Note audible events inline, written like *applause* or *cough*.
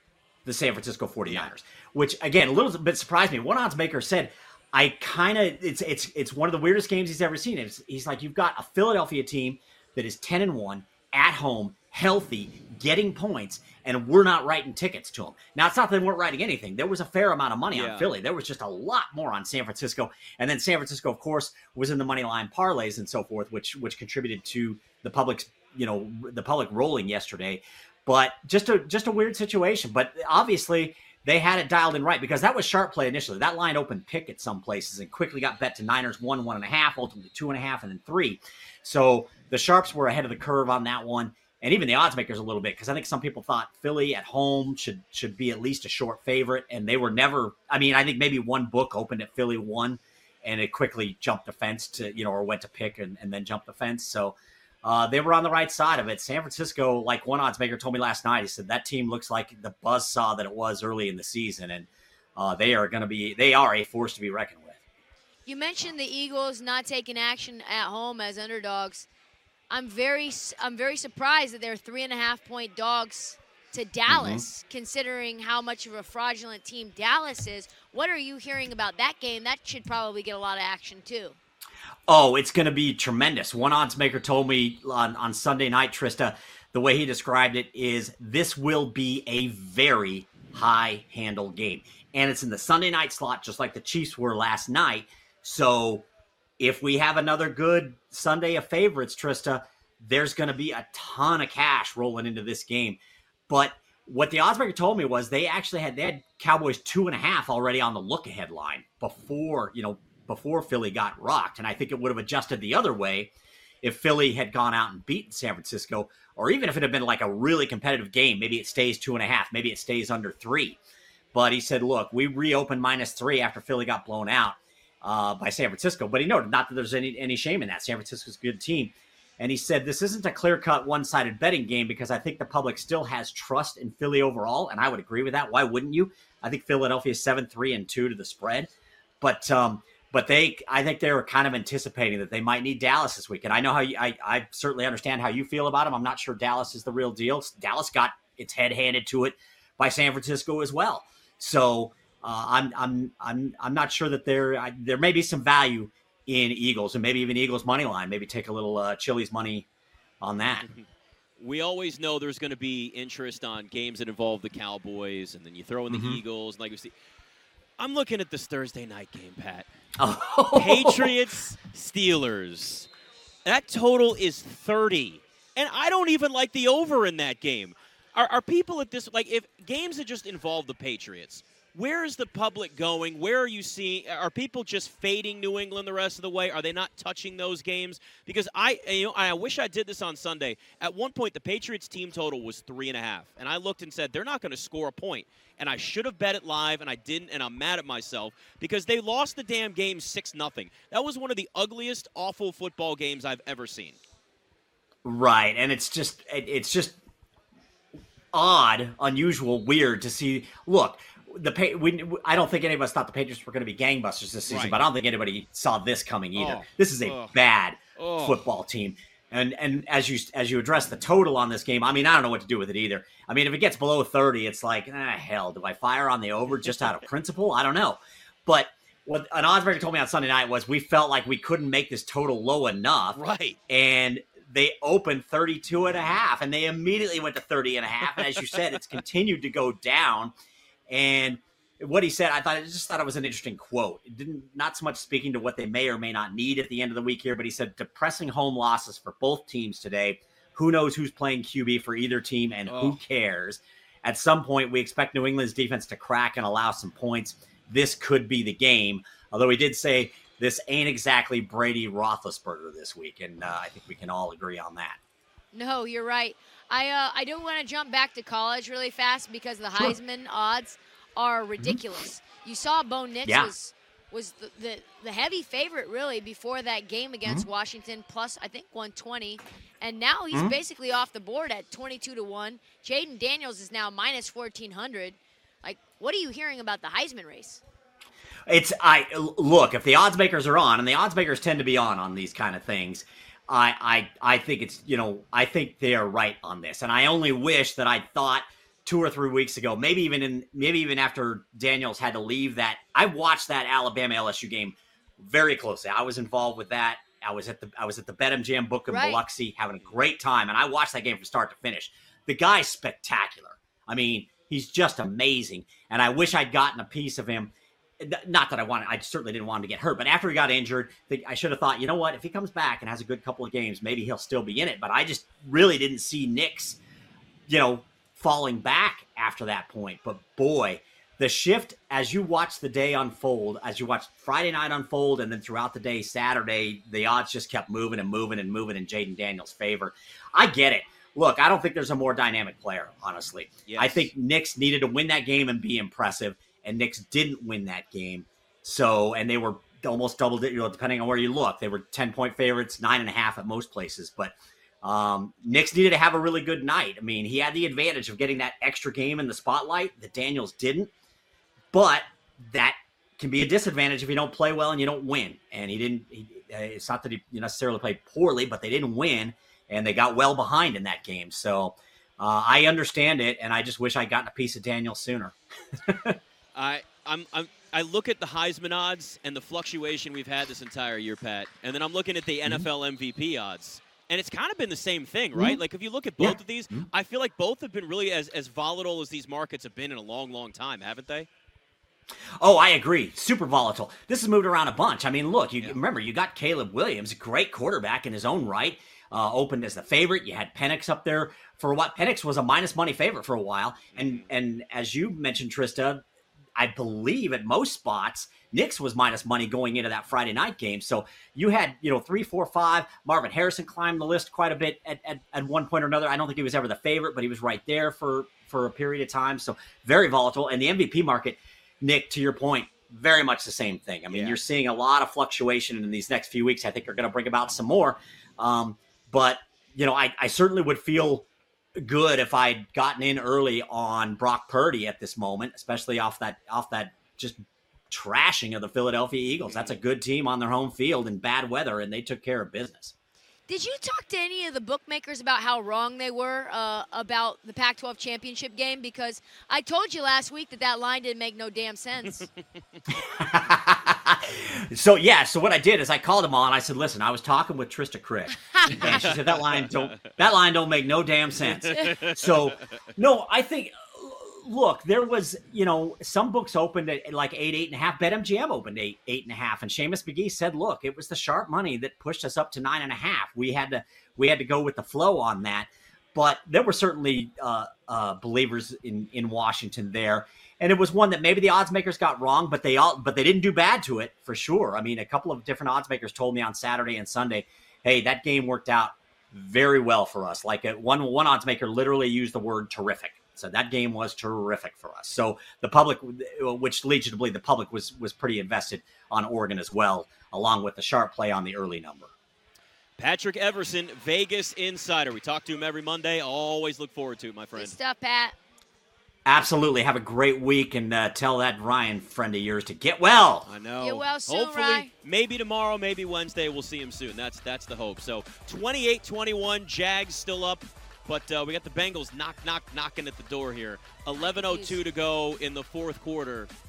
the San Francisco 49ers, which again a little bit surprised me. One odds maker said. I kind of it's it's it's one of the weirdest games he's ever seen. It's, he's like you've got a Philadelphia team that is 10 and 1 at home healthy, getting points, and we're not writing tickets to them. Now, it's not that they weren't writing anything. There was a fair amount of money yeah. on Philly. There was just a lot more on San Francisco. And then San Francisco, of course, was in the money line parlays and so forth, which which contributed to the public's, you know, the public rolling yesterday. But just a just a weird situation. But obviously they had it dialed in right because that was sharp play initially. That line opened pick at some places and quickly got bet to Niners one, one and a half, ultimately two and a half, and then three. So the sharps were ahead of the curve on that one and even the odds makers a little bit because I think some people thought Philly at home should should be at least a short favorite, and they were never. I mean, I think maybe one book opened at Philly one, and it quickly jumped the fence to you know or went to pick and, and then jumped the fence. So uh, they were on the right side of it. San Francisco, like one odds maker told me last night, he said that team looks like the buzz saw that it was early in the season, and uh, they are going to be they are a force to be reckoned with. You mentioned the Eagles not taking action at home as underdogs. I'm very I'm very surprised that they're three and a half point dogs to Dallas, mm-hmm. considering how much of a fraudulent team Dallas is. What are you hearing about that game? That should probably get a lot of action too. Oh, it's going to be tremendous. One odds maker told me on, on Sunday night, Trysta, the way he described it is this will be a very high handle game. And it's in the Sunday night slot, just like the Chiefs were last night. So if we have another good Sunday of favorites, Trysta, there's going to be a ton of cash rolling into this game. But what the oddsmaker told me was they actually had they had Cowboys two and a half already on the look ahead line before you know before Philly got rocked, and I think it would have adjusted the other way if Philly had gone out and beaten San Francisco, or even if it had been like a really competitive game. Maybe it stays two and a half, maybe it stays under three. But he said, look, we reopened minus three after Philly got blown out uh, by San Francisco. But he noted not that there's any any shame in that. San Francisco's a good team. And he said, This isn't a clear cut, one sided betting game because I think the public still has trust in Philly overall. And I would agree with that. Why wouldn't you? I think Philadelphia is 7 3 and 2 to the spread. But, um, but they, I think they were kind of anticipating that they might need Dallas this week. And I know how you, I, I certainly understand how you feel about them. I'm not sure Dallas is the real deal. Dallas got its head handed to it by San Francisco as well. So uh, I'm I'm I'm I'm not sure that there I, there may be some value in Eagles and maybe even Eagles money line. Maybe take a little uh, Chili's money on that. *laughs* We always know there's going to be interest on games that involve the Cowboys, and then you throw in the mm-hmm. Eagles. Like we see, I'm looking at this Thursday night game, Pat. Oh. Patriots Steelers. That total is 30, and I don't even like the over in that game. Are, are people at this like if games that just involve the Patriots? Where is the public going? Where are you seeing? Are people just fading New England the rest of the way? Are they not touching those games? Because I, you know, I wish I did this on Sunday. At one point, the Patriots team total was three and a half, and I looked and said they're not going to score a point. And I should have bet it live, and I didn't, and I'm mad at myself because they lost the damn game six nothing. That was one of the ugliest, awful football games I've ever seen. Right, and it's just it's just odd, unusual, weird to see. Look, the we, I don't think any of us thought the Patriots were going to be gangbusters this season, right. but I don't think anybody saw this coming either. Oh, this is a bad football team. And and as you as you address the total on this game, I mean, I don't know what to do with it either. I mean, if it gets below 30, it's like, ah, hell, do I fire on the over just out of *laughs* principle? I don't know. But what an oddsmaker told me on Sunday night was we felt like we couldn't make this total low enough. Right. And they opened 32 and a half and they immediately went to 30 and a half. And as you said, it's continued to go down. And what he said, I thought I just thought it was an interesting quote. It didn't not so much speaking to what they may or may not need at the end of the week here, but he said depressing home losses for both teams today. Who knows who's playing QB for either team and oh. who cares? At some point, we expect New England's defense to crack and allow some points. This could be the game. Although he did say this ain't exactly Brady Roethlisberger this week, and uh, I think we can all agree on that. No, you're right. I uh, I do want to jump back to college really fast because the Heisman odds are mm-hmm. ridiculous. Mm-hmm. You saw Bo Nix yeah. was was the, the, the heavy favorite really before that game against mm-hmm. Washington, plus I think 120, and now he's mm-hmm. basically off the board at 22 to one. Jayden Daniels is now minus 1400. Like, what are you hearing about the Heisman race? It's I look if the odds makers are on, and the odds makers tend to be on on these kind of things. I, I I think it's you know I think they are right on this, and I only wish that I thought two or three weeks ago, maybe even in maybe even after Daniels had to leave that. I watched that Alabama LSU game very closely. I was involved with that. I was at the I was at the BetMGM book in right. Biloxi having a great time, and I watched that game from start to finish. The guy's spectacular. I mean, he's just amazing, and I wish I'd gotten a piece of him not that I wanted, I certainly didn't want him to get hurt, but after he got injured, I should have thought, you know what, if he comes back and has a good couple of games, maybe he'll still be in it. But I just really didn't see Nix, you know, falling back after that point. But boy, the shift as you watch the day unfold, as you watch Friday night unfold, and then throughout the day, Saturday, the odds just kept moving and moving and moving in Jayden Daniels' favor. I get it. Look, I don't think there's a more dynamic player, honestly. Yes. I think Nix needed to win that game and be impressive and Nix didn't win that game. So, and they were almost doubled it, you know, depending on where you look. They were 10 point favorites, nine and a half at most places. But um, Nix needed to have a really good night. I mean, he had the advantage of getting that extra game in the spotlight that Daniels didn't. But that can be a disadvantage if you don't play well and you don't win. And he didn't, he, uh, it's not that he necessarily played poorly, but they didn't win and they got well behind in that game. So uh, I understand it. And I just wish I'd gotten a piece of Daniel sooner. *laughs* I I'm, I'm I look at the Heisman odds and the fluctuation we've had this entire year, Pat, and then I'm looking at the mm-hmm. NFL MVP odds. And it's kind of been the same thing, right? Mm-hmm. Like if you look at both yeah. of these, mm-hmm. I feel like both have been really as, as volatile as these markets have been in a long, long time, haven't they? Oh, I agree. Super volatile. This has moved around a bunch. I mean, look, you yeah. remember you got Caleb Williams, great quarterback in his own right, uh, opened as the favorite. You had Penix up there for what Penix was a minus money favorite for a while, and mm-hmm. and as you mentioned, Trysta, I believe at most spots, Nix was minus money going into that Friday night game. So you had, you know, three, four, five. Marvin Harrison climbed the list quite a bit at, at, at one point or another. I don't think he was ever the favorite, but he was right there for for a period of time. So very volatile. And the MVP market, Nick, to your point, very much the same thing. I mean, yeah. you're seeing a lot of fluctuation in these next few weeks. I think are going to bring about some more. Um, but you know, I, I certainly would feel good if I'd gotten in early on Brock Purdy at this moment, especially off that off that just trashing of the Philadelphia Eagles. That's a good team on their home field in bad weather, and they took care of business. Did you talk to any of the bookmakers about how wrong they were uh, about the Pac-12 championship game? Because I told you last week that that line didn't make no damn sense. *laughs* so yeah, so what I did is I called them all and I said, "Listen, I was talking with Trysta Krick, and she said that line don't that line don't make no damn sense." So no, I think look, there was, you know, some books opened at like eight, eight and a half. BetMGM opened eight, eight and a half. And Seamus Magee said, look, it was the sharp money that pushed us up to nine and a half. We had to, we had to go with the flow on that. But there were certainly uh, uh, believers in in Washington there. and it was one that maybe the odds makers got wrong, but they all but they didn't do bad to it for sure. I mean, a couple of different odds makers told me on Saturday and Sunday, hey, that game worked out very well for us. Like a, one one odds maker literally used the word terrific. So that game was terrific for us. So the public, which leads you to believe the public was was pretty invested on Oregon as well, along with the sharp play on the early number. Patrick Everson, Vegas Insider. We talk to him every Monday. Always look forward to it, my friend. Good stuff, Pat. Absolutely. Have a great week and uh, tell that Ryan friend of yours to get well. I know. Get well soon, Hopefully, Ryan. maybe tomorrow, maybe Wednesday, we'll see him soon. That's that's the hope. So 28-21, Jags still up, but uh, we got the Bengals knock knock knocking at the door here. 11:02 to go in the fourth quarter,